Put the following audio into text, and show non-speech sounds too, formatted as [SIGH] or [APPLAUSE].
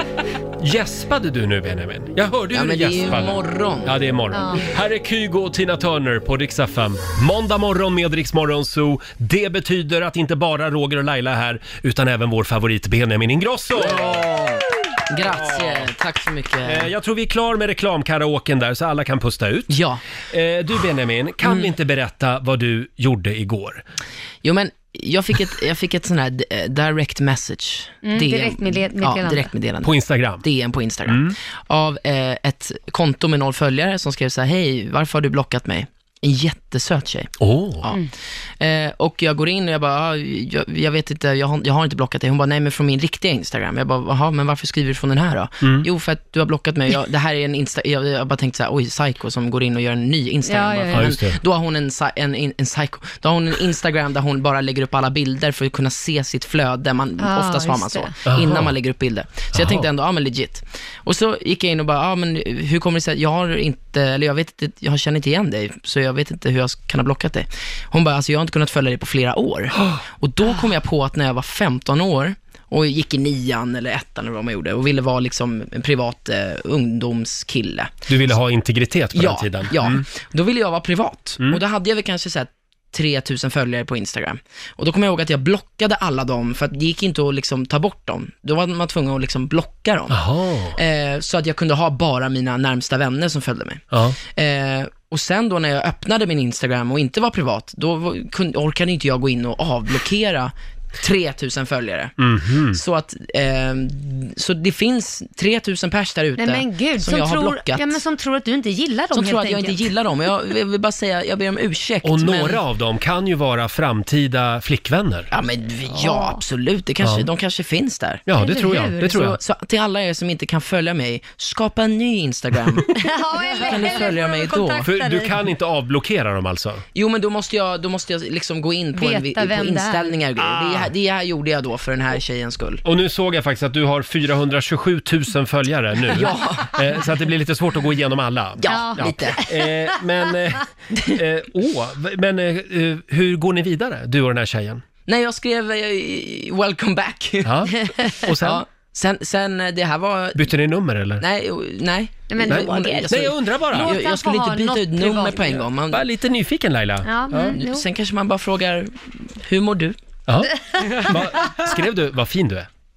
gäspade du nu Benjamin? Jag hörde ju Ja, hur du men det är ju gäspade. morgon. Ja, det är morgon. Här är Kygo och Tina Turner på Rix FM. Måndag morgon med Rix Morgon Zoo. Det betyder att inte bara Roger och Laila är här, utan även vår favorit Benjamin Ingrosso. Grazie, tack så mycket. Eh, Jag tror vi är klar med reklamkaraoken där, så alla kan pusta ut. Ja, Mm. Eh, Du Benjamin, kan vi inte berätta vad du gjorde igår? jo men jag fick ett, jag fick ett sån här eh, direct message. Mm, DM. direktmeddelande. Ja, direktmeddelande. På Instagram? DM på Instagram. Av eh, ett konto med noll följare som skrev så här, hej, varför har du blockat mig? En jättesöt tjej. Åh! Ja. Eh, och jag går in och jag bara, ah, jag, jag vet inte, jag har, jag har inte blockat dig. Hon bara, nej men från min riktiga Instagram. Jag bara, jaha, men varför skriver du från den här då? Mm. Jo, för att du har blockat mig. Jag, det här är en Insta, jag, jag bara tänkte så här, oj, psycho som går in och gör en ny Instagram. Ja, ja, bara, ja. Ja, Men just det. då har hon en, psy- en, en, en psycho, då har hon en Instagram där hon bara lägger upp alla bilder för att kunna se sitt flöde. Man, Ah, oftast har man just så, det. Aha. innan man lägger upp bilder. Så jag Aha. tänkte ändå, ja men legit. Och så gick jag in och bara, ja men hur kommer det sig att jag har inte, eller jag vet inte, jag känner inte igen dig, så jag vet inte hur jag kan ha blockat dig. Hon bara, alltså jag har inte kunnat följa dig på flera år. Och då kom jag på att när jag var 15 år och gick i nian eller ettan eller vad man gjorde och ville vara liksom en privat eh, ungdomskille. Du ville ha integritet på den [GASPS] tiden? Ja, Mm. då ville jag vara privat. Och då hade jag väl kanske så här 3000 följare på Instagram. Och då kommer jag ihåg att jag blockade alla dem, för att det gick inte att liksom ta bort dem. Då var man tvungen att liksom blocka dem. Eh, så att jag kunde ha bara mina närmsta vänner som följde mig. Eh, och sen då när jag öppnade min Instagram och inte var privat, då var- kunde, orkade inte jag gå in och avblockera 3000 följare. Så att, eh, så det finns 3000 pers där ute Nej men gud, som, jag tror, har blockat. Ja, men som tror att du inte gillar dem Som helt tror att jag enkelt. inte gillar dem. Jag vill bara säga, jag ber om ursäkt. Och några men... av dem kan ju vara framtida flickvänner. Ja, men ja, absolut. Det kanske, Ja. De kanske finns där. Ja, det Eller tror jag. hur? Det tror jag. Så, så till alla er som inte kan följa mig, skapa en [LAUGHS] ny Instagram. ja, eller, Kan ni eller följa får mig de då? kontakta För du dig? kan inte avblockera dem alltså? jo, men då måste jag, då måste jag liksom gå in på, en, vi- Veta vem på det är. inställningar och grejer. Det, här, det här gjorde jag då för den här tjejens skull. Och nu såg jag faktiskt att du har 427 000 följare nu. [LAUGHS] Ja. Eh, Så att det blir lite svårt att gå igenom alla. Ja, lite. Eh, Men, [LAUGHS] eh, eh, åh, men eh, eh, hur går ni vidare, du och den här tjejen? Nej, jag skrev eh, “Welcome back”. [LAUGHS] Ja. Och sen? sen? Sen, eh, det här var... Bytte ni nummer eller? Nej, o- nej. Nej, men Roger. Nej, jag undrar bara. Jag, jag skulle inte byta ut nummer på en gång. Man, Bara lite nyfiken Laila. Ja, men, jo. Sen kanske man bara frågar, hur mår du? Ja. [LAUGHS] Va, skrev du vad fin du är?